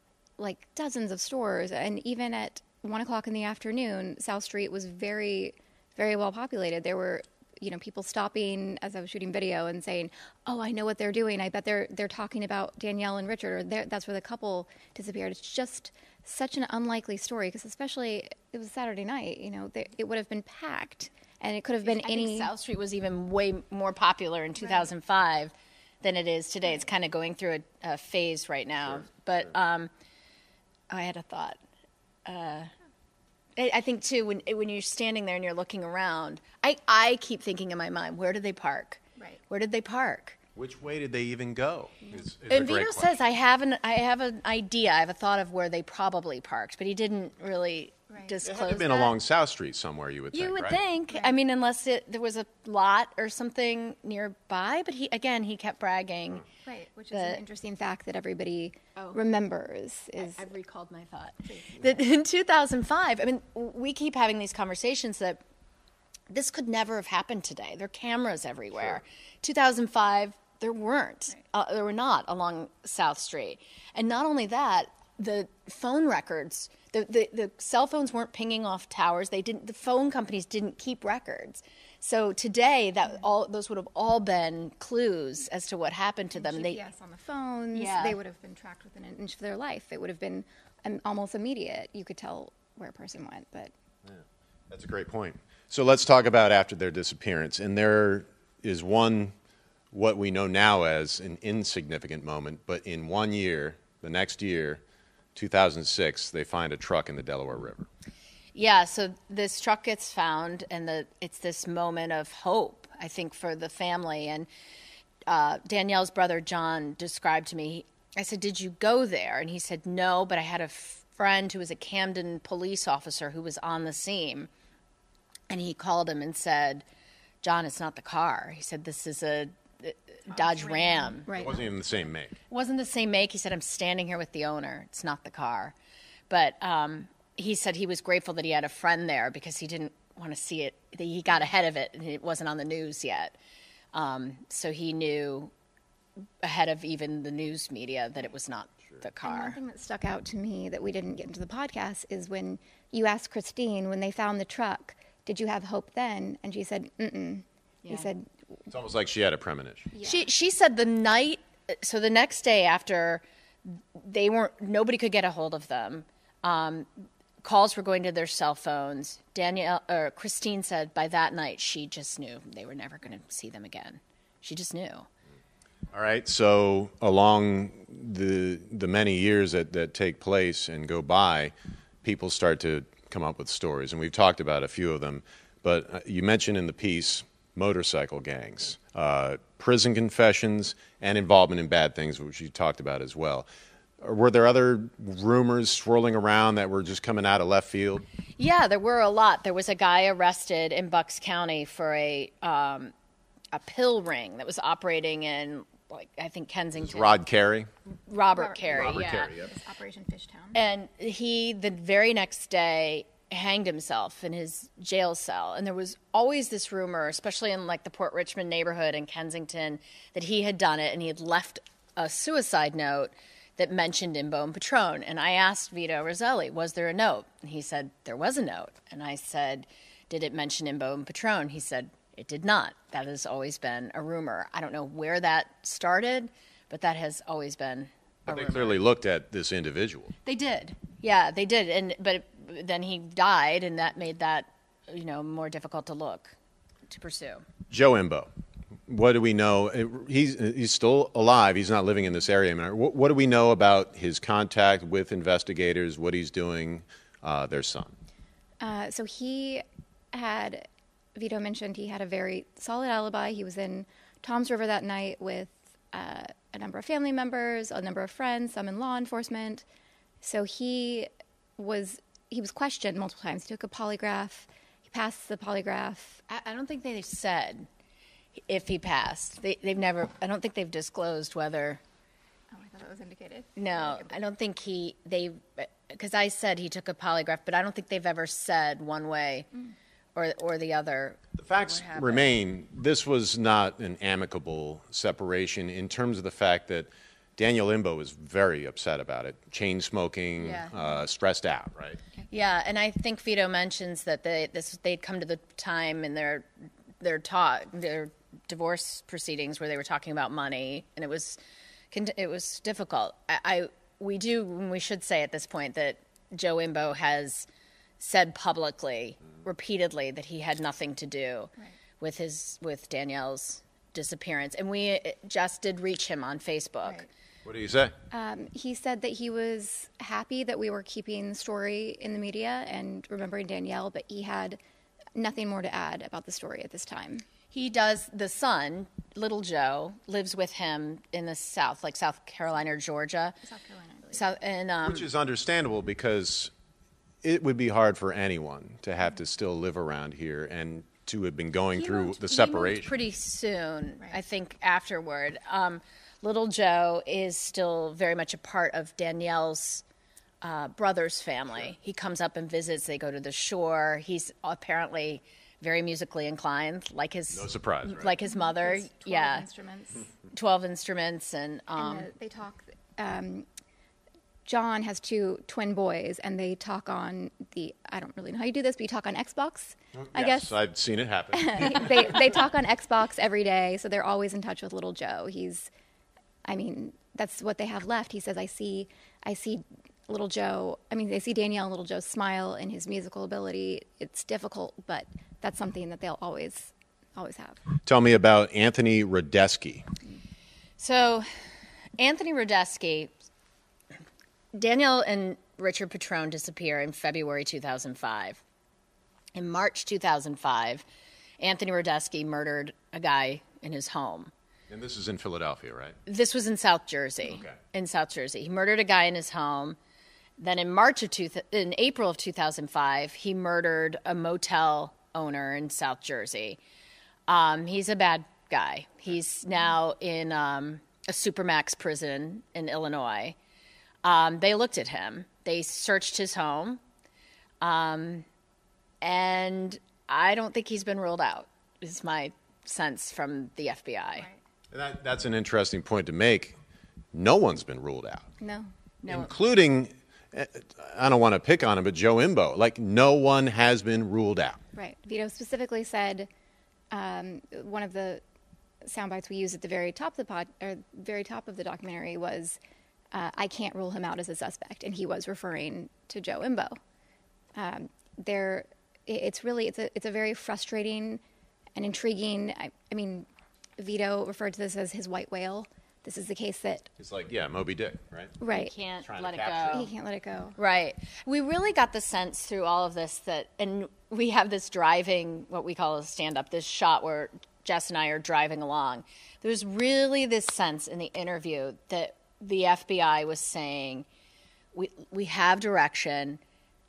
like dozens of stores, and even at one o'clock in the afternoon, South Street was very, very well populated. There were, you know, people stopping as I was shooting video and saying, "Oh, I know what they're doing. I bet they're they're talking about Danielle and Richard, or that's where the couple disappeared." It's just such an unlikely story because, especially, it was Saturday night. You know, there, it would have been packed, and it could have been I any. think South Street was even way more popular in 2005 than it is today. It's kind of going through a, a phase right now. but Um, I had a thought. Uh, I, I think too when when you're standing there and you're looking around, I I keep thinking in my mind, where did they park? Right. Where did they park? Which way did they even go? Is, is And great Vito question. says I have an I have an idea. I have a thought of where they probably parked, but he didn't really Right. It disclose. had have been that. along South Street somewhere, you would think. You would right? think. I mean, unless it, there was a lot or something nearby. But he again, he kept bragging. Right, which is the- an interesting fact that everybody Oh. remembers. Is I've recalled my thought. That in 2005, I mean, we keep having these conversations that this could never have happened today. There are cameras everywhere. 2005, there weren't. Uh, there were not along South Street. And not only that, the phone records, the, the, the cell phones weren't pinging off towers. They didn't. The phone companies didn't keep records. So today, that all those would have all been clues as to what happened to them. GPS They, on the phones. Yeah. They would have been tracked within an inch of their life. It would have been um, almost immediate. You could tell where a person went, but That's a great point. So let's talk about after their disappearance. And there is one, what we know now as an insignificant moment, but in one year, the next year, 2006, they find a truck in the Delaware River. yeah. So this truck gets found, and the it's this moment of hope, I think, for the family. And uh, Danielle's brother John described to me. I said, "Did you go there?" And he said, "No, but I had a friend who was a Camden police officer who was on the scene, and he called him and said." John, it's not the car. He said, This is a Dodge Ram. right. It wasn't even the same make. It wasn't the same make. He said, I'm standing here with the owner. It's not the car. But um, he said he was grateful that he had a friend there because he didn't want to see it. He got ahead of it and it wasn't on the news yet. Um, so he knew ahead of even the news media that it was not the And one car. thing that stuck out to me that we didn't get into the podcast is when you asked Christine when they found the truck, did you have hope then? And she said, mm-mm. He said, It's almost like she had a premonition. She she said the night so the next day after they weren't nobody could get a hold of them. Um, calls were going to their cell phones. Danielle or Christine said by that night she just knew they were never going to see them again. She just knew. All right. So along the the many years that, that take place and go by, people start to come up with stories, and we've talked about a few of them. But uh, you mentioned in the piece motorcycle gangs, uh, prison confessions, and involvement in bad things, which you talked about as well. Were there other rumors swirling around that were just coming out of left field? Yeah, there were a lot. There was a guy arrested in Bucks County for a um, a pill ring that was operating in like I think Kensington. Rod Carey. Robert Robert- Carey. Robert yeah. Carey. Yep. it's Operation Fishtown. And he, the very next day, hanged himself in his jail cell. And there was always this rumor, especially in like the Port Richmond neighborhood in Kensington, that he had done it and he had left a suicide note that mentioned Imbo and Petrone. And I asked Vito Roselli, was there a note? And he said, there was a note. And I said, did it mention Imbo and Petrone? He said, it did not. That has always been a rumor. I don't know where that started, but that has always been But they clearly looked at this individual. they did. Yeah, they did. And but then he died, and that made that you know more difficult to look to pursue. Joe Imbo. What do we know? He's he's still alive. He's not living in this area anymore. What, what do we know about his contact with investigators? What he's doing? Uh, their son. Uh, so he had, Vito mentioned he had a very solid alibi. He was in Toms River that night with uh, a number of family members, a number of friends, some in law enforcement. So he was he was questioned multiple times. He took a polygraph. He passed the polygraph. I, I don't think they said if he passed. They, they've never. I don't think they've disclosed whether. Oh, I thought it was indicated. No, I don't think he. They because I said he took a polygraph, but I don't think they've ever said one way or or the other. The facts remain. This was not an amicable separation in terms of the fact that Danielle Imbo was very upset about it. Chain smoking, Yeah. uh, stressed out. Right. Yeah, and I think Vito mentions that they this they'd come to the time in their their talk their divorce proceedings where they were talking about money, and it was it was difficult. I, I we do we should say at this point that Joe Imbo has said publicly repeatedly that he had nothing to do with his with Danielle's disappearance, and we just did reach him on Facebook. Right. What did he say? Um, he said that he was happy that we were keeping the story in the media and remembering Danielle, but he had nothing more to add about the story at this time. He does. The son, little Joe, lives with him in the South, like South Carolina or Georgia. South Carolina, I believe. South, and um, Which is understandable because it would be hard for anyone to have to still live around here and to have been going he through moved- the he moved separation. pretty soon. Right. I think afterward. Um, little Joe is still very much a part of Danielle's uh, brother's family. He comes up and visits. They go to the shore. He's apparently very musically inclined, like his No surprise, right? like his mother. His 12 yeah, Instruments. twelve instruments and um, and the, they talk. Um, John has two twin boys, and they talk on the. I don't really know how you do this, but you talk on Xbox. I Yes, guess I've seen it happen. they they talk on Xbox every day, so they're always in touch with little Joe. He's, I mean, that's what they have left. He says, "I see, I see little Joe. I mean, they see Danielle and little Joe smile in his musical ability. It's difficult, but that's something that they'll always, always have." Tell me about Anthony Rodesky. So, Anthony Rodesky, Danielle and Richard Petrone disappear in February 2005. In March 2005, Anthony Rodesky murdered a guy in his home. And this is in Philadelphia, right? This was in South Jersey. Okay. In South Jersey, he murdered a guy in his home. Then in March of two, in April of 2005, he murdered a motel owner in South Jersey. Um, he's a bad guy. He's now in um, a supermax prison in Illinois. Um, they looked at him. They searched his home, um, and I don't think he's been ruled out. Is my sense from the FBI. And that, that's an interesting point to make. No one's been ruled out, No, No, including, eh, I don't want to pick on him, but Joe Imbo. Like, no one has been ruled out. right. Vito specifically said um, one of the sound bites we used at the very top of the pod or very top of the documentary was uh, I can't rule him out as a suspect, and he was referring to Joe Imbo. Um, there, it's really it's a it's a very frustrating and intriguing. I, I mean, Vito referred to this as his white whale. This is the case that It's like, yeah, Moby Dick, right? right He can't Trying to let it capture go. he can't let it go. Right. We really got the sense through all of this that, and we have this driving, what we call a stand up, this shot where Jess and I are driving along. There's really this sense in the interview that the FBI was saying, we, we have direction.